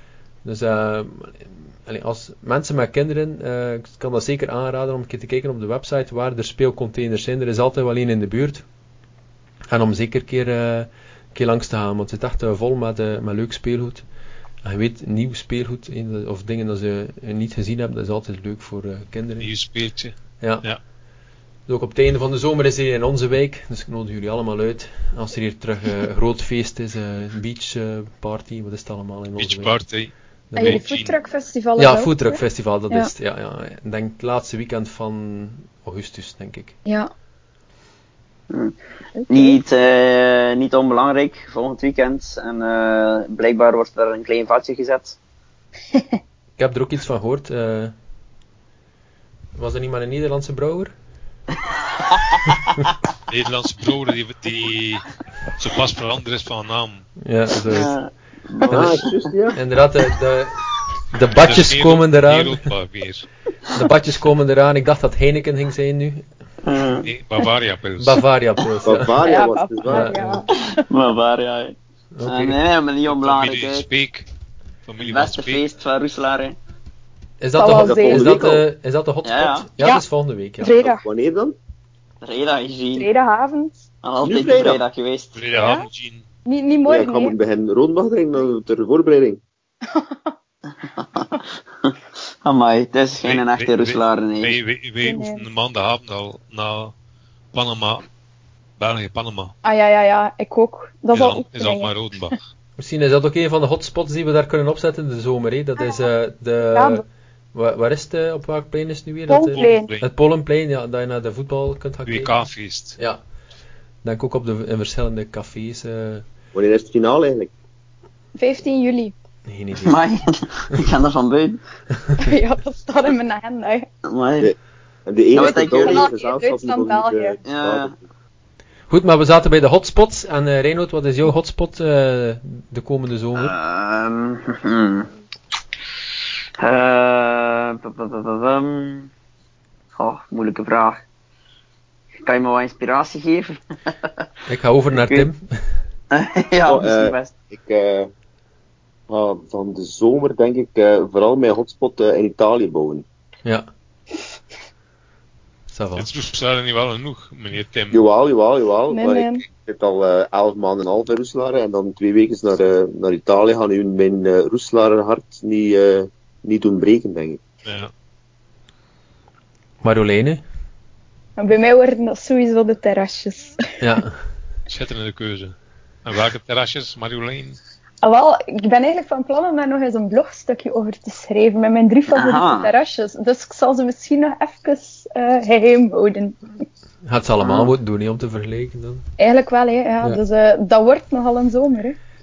Dus eh, allee, als mensen met kinderen, eh, ik kan dat zeker aanraden om een keer te kijken op de website waar er speelcontainers zijn. Er is altijd wel één in de buurt. En om zeker een keer, eh, een keer langs te gaan, want het zit echt eh, vol met, eh, met leuk speelgoed. En je weet, nieuw speelgoed eh, dat- of dingen dat ze eh, niet gezien hebben, dat is altijd leuk voor eh, kinderen. Nieuw speeltje. Ja. Ja. Dus ook op het einde van de zomer is er hier in onze wijk. Dus ik nodig jullie allemaal uit. Als er hier terug eh, een groot feest is, eh, een beach eh, party, wat is het allemaal in onze Beach wijk? party. Dan En weet jullie je- foodtruckfestival Ja, is ook, Foodtruck hè? Festival, dat Ja. is het. Ja, ja. Ik denk het laatste weekend van augustus, denk ik. Ja. Oké. Niet, eh, niet onbelangrijk, volgend weekend. En eh, blijkbaar wordt er een klein vatje gezet. Ik heb er ook iets van gehoord. eh, was er niet maar een Nederlandse brouwer? Nederlandse broer die, die zo pas veranderd is van naam. Ja, zo is het. Ja. Ah, juist, ja. Inderdaad, de, de, de badjes Dus komen wereld- eraan. wereldbaar weer. De badjes komen eraan. Ik dacht dat Heineken ging zijn nu. Eh, Nee, Bavaria Pils. Bavaria Pils. ja. Bavaria Ja, dus was het papa, waar. ja. ja. maar waar, ja. hè. Oké. Ah, Eh, nee, maar niet onbelangrijk. Familie hè. Speek. Familie Het van beste Speek. feest van Roeselaar. hè. Is dat, de, Zal wel hot- zijn. is, dat Volgende de, is dat de hotspot? Ja, ja. Ja. dat is volgende week. Ja. Vrijdag. Wanneer dan? Vrijdag is hier. Vrijdagavond. Al altijd Nu een vrijdag. vrijdag geweest. Vrede Ham, Jean. Niet, niet Ja, ik morgen, ga hè. moeten beginnen roodmachten dan eh, ter voorbereiding. Amai, het is geen Wij- echte wij- Roeselaar, nee. Wij, wij, wij Nee. oefenen maandagavond al naar Panama. België, Panama. Ah ja, ja, ja. Ik ook. Dat Is is al al, is oefeningen. al maar Rodenbach. Misschien is dat ook een van de hotspots die we daar kunnen opzetten in de zomer. Hè? Dat is eh, de... Ja, maar- waar, waar is het? eh, op welk plein is het nu weer? eh, Poolplein. het Polenplein, ja, dat je naar de voetbal kunt gaan kijken. WK-feest. Ja. Denk ook op de, in verschillende cafés. eh, Wanneer is het finale eigenlijk? 15 juli. geen idee. Amai, ik ga er van buiten. ja, dat staat in mijn agenda. hè. Amai. Nee. En de enige wat denk je? Belgische België, gezelschap Duitsland, die nog niet, eh, België. Ja. Goed, maar we zaten bij de hotspots. En eh Reinoud, wat is jouw hotspot eh, de komende zomer? Ehm, hmm. Eh, pa- pa- pa- pa- pam. Goh, moeilijke vraag. Kan je me wat inspiratie geven? ik ga over naar oké. Tim. ja, Oh, misschien eh, best. Ik eh, ga van de zomer denk ik eh, vooral mijn hotspot eh, in Italië bouwen. ja. Ça va. Het is Roeselaar niet wel genoeg, meneer Tim. Jawel, jawel, jawel. Nee, maar nee. Oh, Ik, ik zit al eh, elf maanden en half in Roeselare en dan twee weken naar, eh, naar Italië gaan nu mijn eh Roeselare hart niet, eh, niet doen breken, denk ik. Ja. Marjoleine? Maar bij mij worden dat sowieso de terrasjes. Ja. Schitterende keuze. En welke terrasjes, Marjolein? Ah, wel, ik ben eigenlijk van plan om daar nog eens een blogstukje over te schrijven met mijn drie favoriete Aha. terrasjes. Dus ik zal ze misschien nog even eh, geheim houden. Gaat ze allemaal Ah. moeten doen hè, om te vergelijken dan. Eigenlijk wel, hè. Ja, Ja. Dus eh, dat wordt nogal een zomer, hè.